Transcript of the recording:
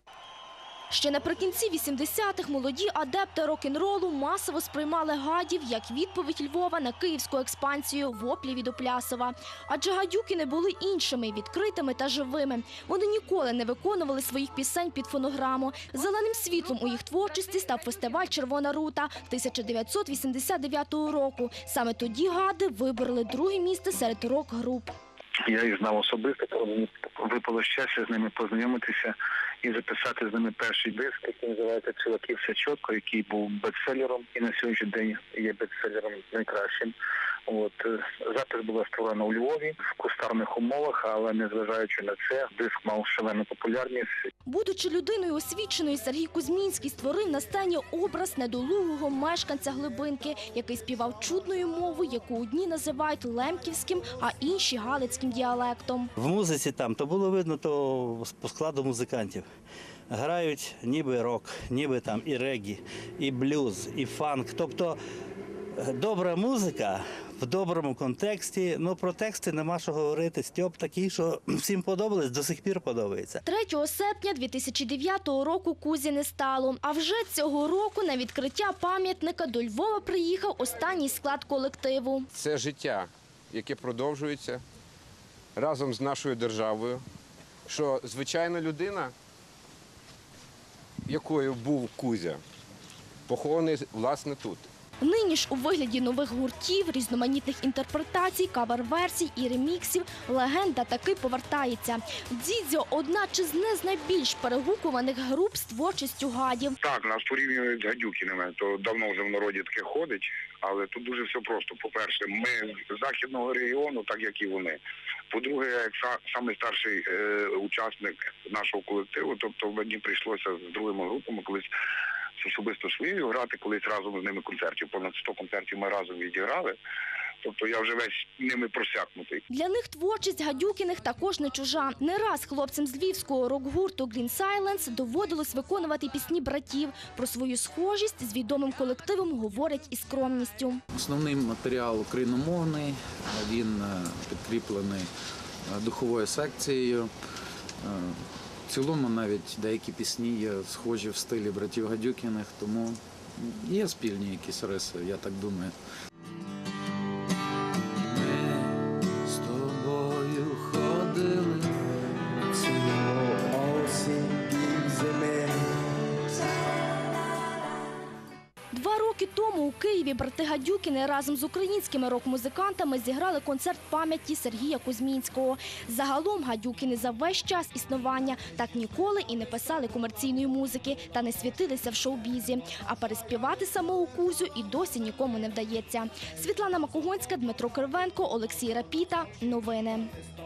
Ще наприкінці 80-х молоді адепти рок-н-ролу масово сприймали гадів як відповідь Львова на київську експансію в оплі від Оплясова. Адже гадюкіни були іншими, відкритими та живими. Вони ніколи не виконували своїх пісень під фонограму. Зеленим світлом у їх творчості став фестиваль Червона рута 1989 року. Саме тоді гади вибороли друге місце серед рок-груп. Я їх знав особисто, то мені випало щастя з ними познайомитися і записати з ними перший диск, який називається Чуваки все чітко, який був бестселером і на сьогоднішній день є бестселером найкращим. От е, запис була створена у Львові в кустарних умовах, але незважаючи на це, диск мав шалену популярність. Будучи людиною освіченою, Сергій Кузьмінський створив на сцені образ недолугого мешканця глибинки, який співав чудною мовою, яку одні називають лемківським, а інші галицьким діалектом. В музиці там то було видно то по складу музикантів. Грають ніби рок, ніби там і регі, і блюз, і фанк. Тобто добра музика в доброму контексті. Ну про тексти нема що говорити. Стьоп такий, що всім подобалось, до сих пір подобається. 3 серпня 2009 року Кузі не стало. А вже цього року на відкриття пам'ятника до Львова приїхав останній склад колективу. це життя, яке продовжується разом з нашою державою. Що звичайна людина, якою був Кузя, похований власне тут. Нині ж у вигляді нових гуртів, різноманітних інтерпретацій, кавер-версій і реміксів легенда таки повертається. Дідзьо – одна чи з не з найбільш перегукуваних груп з творчістю гадів. Так, нас порівнюють з гадюкінами, то давно вже в народі таке ходить, але тут дуже все просто. По-перше, ми з західного регіону, так як і вони. По-друге, як са- самий старший е, учасник нашого колективу, тобто мені прийшлося з другими групами колись особисто своєю грати, колись разом з ними концертів. Понад 100 концертів ми разом відіграли. Тобто я вже весь ними просякнутий. Для них творчість гадюкіних також не чужа. Не раз хлопцям з львівського рок-гурту Green Silence доводилось виконувати пісні братів. Про свою схожість з відомим колективом говорять із скромністю. Основний матеріал україномовний, він е, підкріплений е, духовою секцією. Цілому навіть деякі пісні є схожі в стилі братів Гадюкіних, тому є спільні якісь риси, я так думаю. Роки тому у Києві брати Гадюкіни разом з українськими рок-музикантами зіграли концерт пам'яті Сергія Кузьмінського. Загалом Гадюкіни за весь час існування так ніколи і не писали комерційної музики та не світилися в шоу-бізі. А переспівати самого Кузю і досі нікому не вдається. Світлана Макогонська, Дмитро Кривенко, Олексій Рапіта. Новини.